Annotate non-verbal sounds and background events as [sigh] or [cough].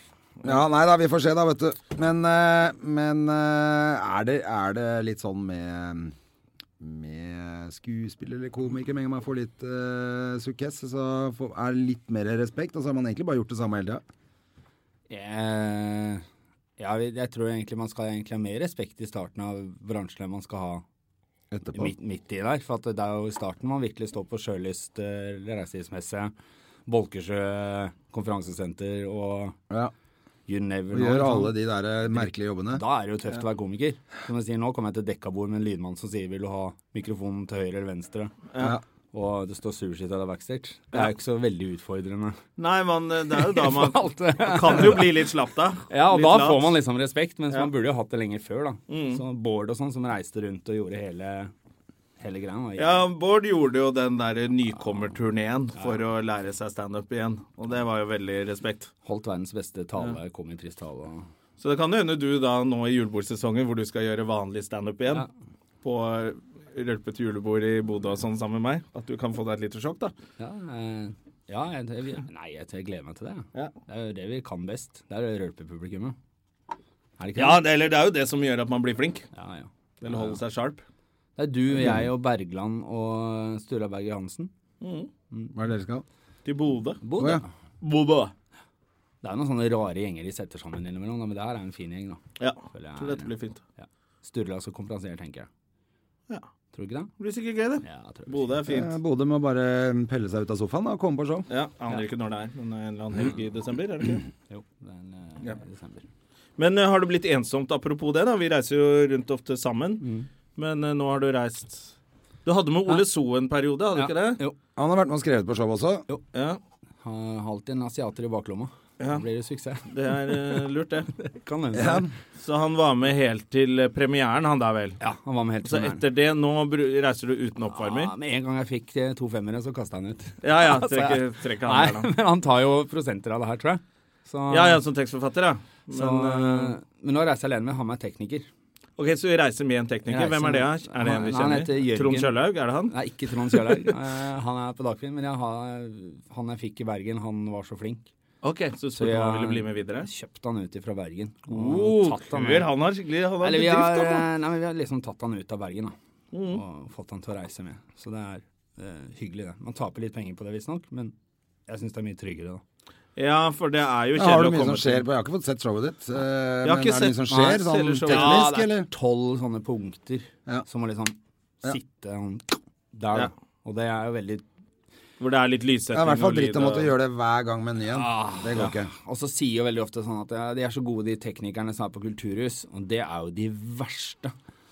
nei da, vi får se da, vet du. Men, eh, men eh, er, det, er det litt sånn med med skuespiller eller komiker, med en gang man får litt uh, sukkess, så får, er det litt mer respekt. Og så har man egentlig bare gjort det samme hele tida. Eh, ja, vi- jeg tror egentlig man skal egentlig ha mer respekt i starten av bransjen enn man skal ha Etterpå. midt, midt i der. For at det er jo i starten man virkelig står på Sjølyst eh, reiselivsmesse, Bolkesjø konferansesenter og Ja. you never Vi know. gjør liksom. alle de der eh, merkelige jobbene. Da er det jo tøft å være komiker. Som jeg sier, nå kommer jeg til dekkabord med en lydmann som sier 'vil du ha mikrofonen til høyre eller venstre', Ja. og det står sushi til deg backstage. Det er jo ikke så veldig utfordrende. Nei, man, det er jo [laughs] da man Alt det. kan jo bli litt slapp, da. Ja, og Litt da lat. Mm. får man liksom respekt, mens man burde jo hatt det lenger før, da. Så Bård og sånn, som reiste rundt og gjorde hele hele greia. var- Ja, Bård gjorde jo den der nykommerturneen for å lære seg standup igjen, og det var jo veldig respekt. Holdt verdens beste tale, kom i pristale. og- Så det kan hende du da nå i julebordsesongen, hvor du skal gjøre vanlig standup igjen, Ja. på rølpete julebord i Bodø og sånn sammen med meg, at du kan få deg et lite sjokk, da. Ja, eh, ja jeg, jeg, nei, jeg, jeg gleder meg til det. jeg. Ja. Det er jo det vi kan best. Det er rølpepublikummet. Er det ikke Ja, det? det, eller det er jo det som gjør at man blir flink. Ja, ja. Eller holder seg sharp. Det er du, jeg og Bergland og Sturla Berger Hansen. Hva er det dere skal? Til Bodø. Bodø. Å, ja. Bodø. Det er jo noen sånne rare gjenger de setter sammen innimellom, da, men det her er en fin gjeng, da. Ja. Føler jeg Tror er- dette blir fint. Sturla som konferansier, tenker jeg. Ja. Tror du ikke det? Det blir sikkert gøy, det. Ja, jeg tror det. Bodø er fint. Eh, Bodø må bare pelle seg ut av sofaen og komme på show. Ja, Aner ikke når det er, men eh, en eller annen helg i desember, er det ikke? [clears throat] det? Jo, det er en, eh, Ja. desember. Men eh, har det blitt ensomt, apropos det, da? Vi reiser jo rundt ofte sammen. Men eh, nå har du reist Du hadde med Ole So en periode, hadde du ikke det? Jo. Han har vært med og skrevet på show også. Ja, Ha, ha alltid en asiater i baklomma. Ja. Da blir det suksess. det er eh, lurt, det. Kan hende. Ja. Ja. Så han var med helt til eh, premieren, han da vel? han var med helt Så til etter det, nå bru- reiser du uten oppvarmer? Ja, med en gang jeg fikk eh, to femmere, så kasta han ut. Ja ja, Så trekker, jeg- trekker han Nei, der, da. men [laughs] han tar jo prosenter av det her, tror jeg. Så, Ja ja, som tekstforfatter, ja. Men, så, eh, eh, men nå reiser jeg alene med han med tekniker. OK, så vi reiser med en tekniker. Jeg reiser Hvem er det? med- Er det en vi Han- han kjenner? heter Jørgen. Trond Kjøllaug, er det han? Nei, ikke Trond Kjølaug. [laughs] Eh, han er på Dagfinn, men jeg har, han jeg fikk i Bergen, han var så flink. OK, så Så spurte han om han jeg- ville bli med videre. Jeg kjøpte han ut fra Bergen. og Oh, Mm, tatt han med. Hør, han har skikkelig han har Eller vi bedrift, har, altså. Mm. eh, nei, men vi har liksom tatt han ut av Bergen, da. Og fått han til å reise med. Så det er eh, hyggelig, det. Man taper litt penger på det, visstnok, men jeg syns det er mye tryggere, da. Ja, for det er jo Ja, har kjedelig du å mye komme som skjer til. på Jeg har ikke fått sett showet ditt. eh, har men er ikke det mye sett- som skjer Nei, sånn selger showet. teknisk, ja, det eller? er tolv sånne punkter Ja. som må liksom Ja. sitte sånn der, Ja. da. Og det er jo veldig Hvor det er litt Det lyssetting er i hvert fall dritt å og Ah, måtte gjøre det hver gang med en ny en. Det går ikke. Og så sier jo veldig ofte sånn at ja, de er så gode, de teknikerne som er på kulturhus, og det er jo de verste.